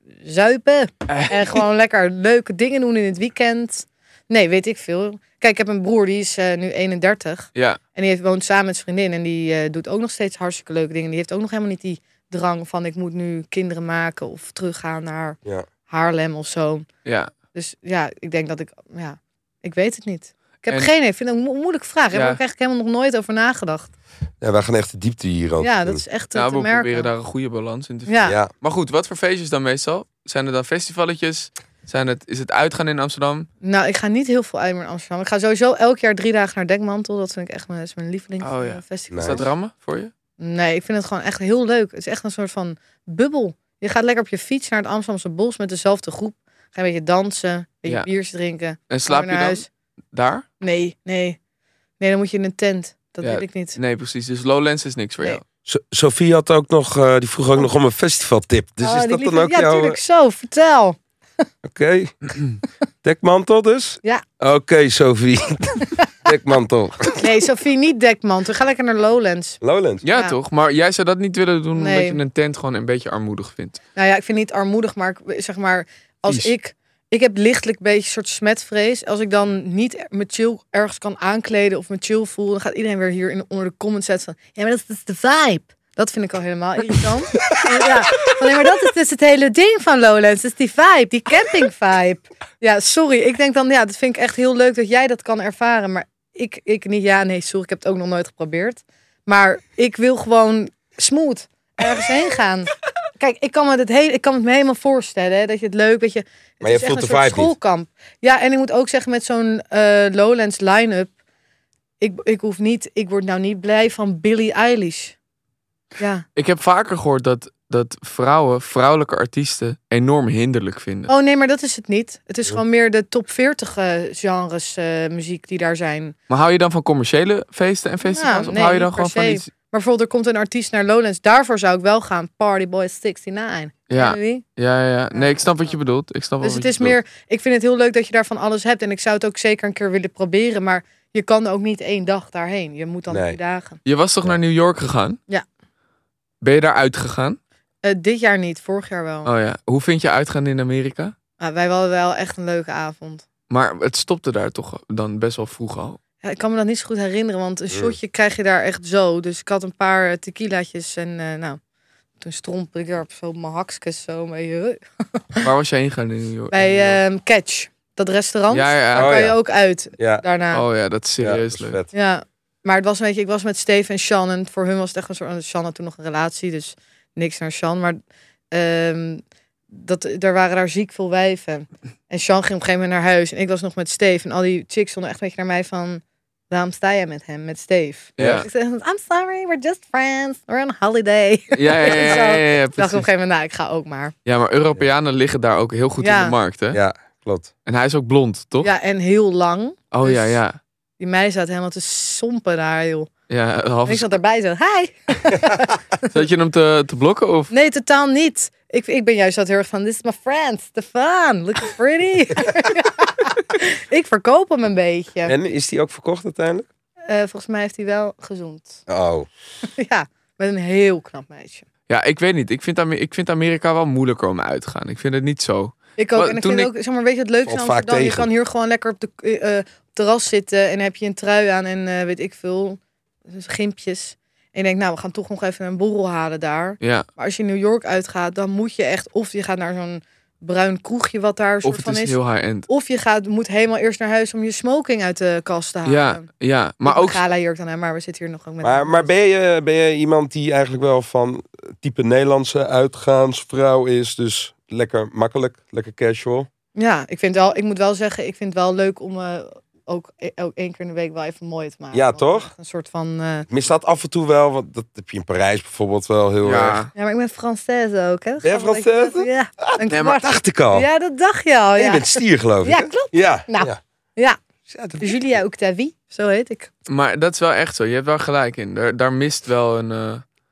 zuipen. En gewoon lekker leuke dingen doen in het weekend. Nee, weet ik veel. Kijk, ik heb een broer, die is eh, nu 31. Ja, En die heeft, woont samen met zijn vriendin. En die eh, doet ook nog steeds hartstikke leuke dingen. Die heeft ook nog helemaal niet die drang van ik moet nu kinderen maken of teruggaan naar Ja. Haarlem of zo. ja. Dus ja, ik denk dat ik, ja, ik weet het niet. Ik heb En- geen idee. Ik vind het een mo- moeilijke vraag. Daar Ja. heb ik eigenlijk helemaal nog nooit over nagedacht. Ja, wij gaan echt de diepte hier ook. Ja, in. dat is echt eh, Nou, te we merken. proberen daar een goede balans in te vinden. Ja. Ja. Maar goed, wat voor feestjes dan meestal? Zijn er dan festivaletjes? Zijn het, is het uitgaan in Amsterdam? Nou, ik ga niet heel veel uit naar Amsterdam. Ik ga sowieso elk jaar drie dagen naar Dekmantel. Dat vind ik echt mijn, is mijn Oh, ja. lievelingsfestival. Eh, Is Nice. dat rammen voor je? Nee, ik vind het gewoon echt heel leuk. Het is echt een soort van bubbel. Je gaat lekker op je fiets naar het Amsterdamse Bos met dezelfde groep. Ga een beetje dansen, een beetje Ja. biertjes drinken. En slaap weer je naar dan huis. daar? Nee, nee. Nee, dan moet je in een tent. Dat Ja, weet ik niet. Nee, precies. Dus Lowlands is niks voor Nee. jou. So- Sophie had ook nog, eh, die vroeg ook nog om een festivaltip. Dus Oh, is die dat dan lieve- ook Ja, jouw... natuurlijk. Zo, vertel. Oké. Dekmantel dus? Ja. Oké, Sophie. Dekmantel. Nee, Sophie, niet dekmantel. Ga lekker naar Lowlands. Lowlands. Ja, Ja. toch? Maar jij zou dat niet willen doen Nee. omdat je een tent gewoon een beetje armoedig vindt. Nou ja, ik vind het niet armoedig, maar ik- zeg maar, als Vies. ik. Ik heb lichtelijk een beetje een soort smetvrees. Als ik dan niet me chill ergens kan aankleden of me chill voel, dan gaat iedereen weer hier in, onder de comments zetten van... Ja, maar dat, dat is de vibe. Dat vind ik al helemaal irritant. En ja, van, nee, maar dat is dus het hele ding van Lowlands. Dat is die vibe, die camping vibe. Ja, sorry. Ik denk dan, ja, dat vind ik echt heel leuk dat jij dat kan ervaren. Maar ik, ik niet. Ja, nee, sorry. Ik heb het ook nog nooit geprobeerd. Maar ik wil gewoon smooth ergens heen gaan. Kijk, ik kan me, dit heel, ik kan het me helemaal voorstellen. Hè, dat je het leuk, dat je... Het Maar je is echt voelt een de soort vibe niet. schoolkamp. Ja, en ik moet ook zeggen, met zo'n eh, Lowlands line-up... Ik, ik hoef niet... Ik word nou niet blij van Billie Eilish. Ja. Ik heb vaker gehoord dat, dat vrouwen, vrouwelijke artiesten, enorm hinderlijk vinden. Oh nee, maar dat is het niet. Het is gewoon meer de top 40 eh, genres eh, muziek die daar zijn. Maar hou je dan van commerciële feesten en festivals? Nou, of nee, hou je dan niet gewoon per van se. iets... Maar bijvoorbeeld, er komt een artiest naar Lowlands. Daarvoor zou ik wel gaan. Party Boy 69. Ja, Ken je die? ja, ja. Nee, ik snap wat je bedoelt. Ik snap wel Dus wat het je is bedoelt. meer... Ik vind het heel leuk dat je daarvan alles hebt. En ik zou het ook zeker een keer willen proberen. Maar je kan ook niet één dag daarheen. Je moet dan Nee. drie dagen. Je was toch naar New York gegaan? Ja. Ben je daar uitgegaan? Eh, dit jaar niet, vorig jaar wel. Oh ja. Hoe vind je uitgaan in Amerika? Ah, wij hadden wel echt een leuke avond. Maar het stopte daar toch dan best wel vroeg al. Ja, ik kan me dat niet zo goed herinneren, want een Mm. shotje krijg je daar echt zo. Dus ik had een paar eh, tequilaatjes en eh, nou, toen strompelde ik daar op zo op mijn hakskes zo mee. eh. Waar was jij heen gegaan in New York? Bij eh, In New York? ehm, Catch, dat restaurant. Ja, ja, ja. Daar Oh, kan je ja. ook uit Ja. daarna. Oh ja, dat is Ja, serieus dat is leuk. vet. Ja, maar het was een beetje, ik was met Steve en Shan en voor hun was het echt een soort, Shan had toen nog een relatie, dus niks naar Shan. Maar ehm, dat, er waren daar ziek veel wijven. En Shan ging op een gegeven moment naar huis en ik was nog met Steve en al die chicks stonden echt een beetje naar mij van, waarom sta jij met hem, met Steve? Ja. Ik zei, I'm sorry, we're just friends, we're on holiday. Ja, ja, ja, ja, ja, ja, Ik dacht op een precies. gegeven moment, nou, ik ga ook maar. Ja, maar Europeanen liggen daar ook heel goed Ja. in de markt, hè? Ja, klopt. En hij is ook blond, toch? Ja, dus- en heel lang. Oh ja, ja. Die meid zat helemaal te sompen daar, joh. Ja, half... En ik zat erbij zo, hi. Zat je hem te, te blokken of? Nee, totaal niet. Ik, ik ben juist dat heel erg van, this is my friend, Stefan, look pretty. ik verkoop hem een beetje. En is die ook verkocht uiteindelijk? Eh, volgens mij heeft hij wel gezoend. Oh. ja, met een heel knap meisje. Ja, ik weet niet. Ik vind, Amer- ik vind Amerika wel moeilijker om uit te gaan. Ik vind het niet zo. Ik ook. Wat- en ik toen vind ik- ook, zeg maar, weet je wat leuk is in Valt vaak Amsterdam? Je tegen. kan hier gewoon lekker op de eh, eh, op het terras zitten en dan heb je een trui aan en eh, weet ik veel, dus gimpjes. En je denkt, nou, we gaan toch nog even een borrel halen daar. Ja. Maar als je in New York uitgaat, dan moet je echt, of je gaat naar zo'n bruin kroegje wat daar een soort Of het van is, is. heel high-end. Of je gaat, moet helemaal eerst naar huis om je smoking uit de kast te halen. Ja, ja. Maar Met ook... Een gala jurk dan, hè, maar we zitten hier nog ook met... Maar, maar ben, je, ben je iemand die eigenlijk wel van type Nederlandse uitgaansvrouw is? Dus lekker makkelijk, lekker casual. Ja, ik, vind wel, ik moet wel zeggen, ik vind het wel leuk om eh, ook, ook één keer in de week wel even mooi te maken. Ja, Want toch? echt Een soort van... eh, Ik mis dat af en toe wel, want dat heb je in Parijs bijvoorbeeld wel heel erg. Ja. Ja, maar ik ben Française ook, hè? jij Grappig dat je dat- Française? Ja, een Nee, maar- kwart. Dacht ik al. Ja, dat dacht je al, En Je ja. bent stier, geloof ik. Ja, hè? klopt. Ja. Nou, ja. Ja, Dus Ja, dat- Julia Octavie, zo heet ik. Maar dat is wel echt zo. Je hebt wel gelijk in. Daar, daar mist wel een, eh,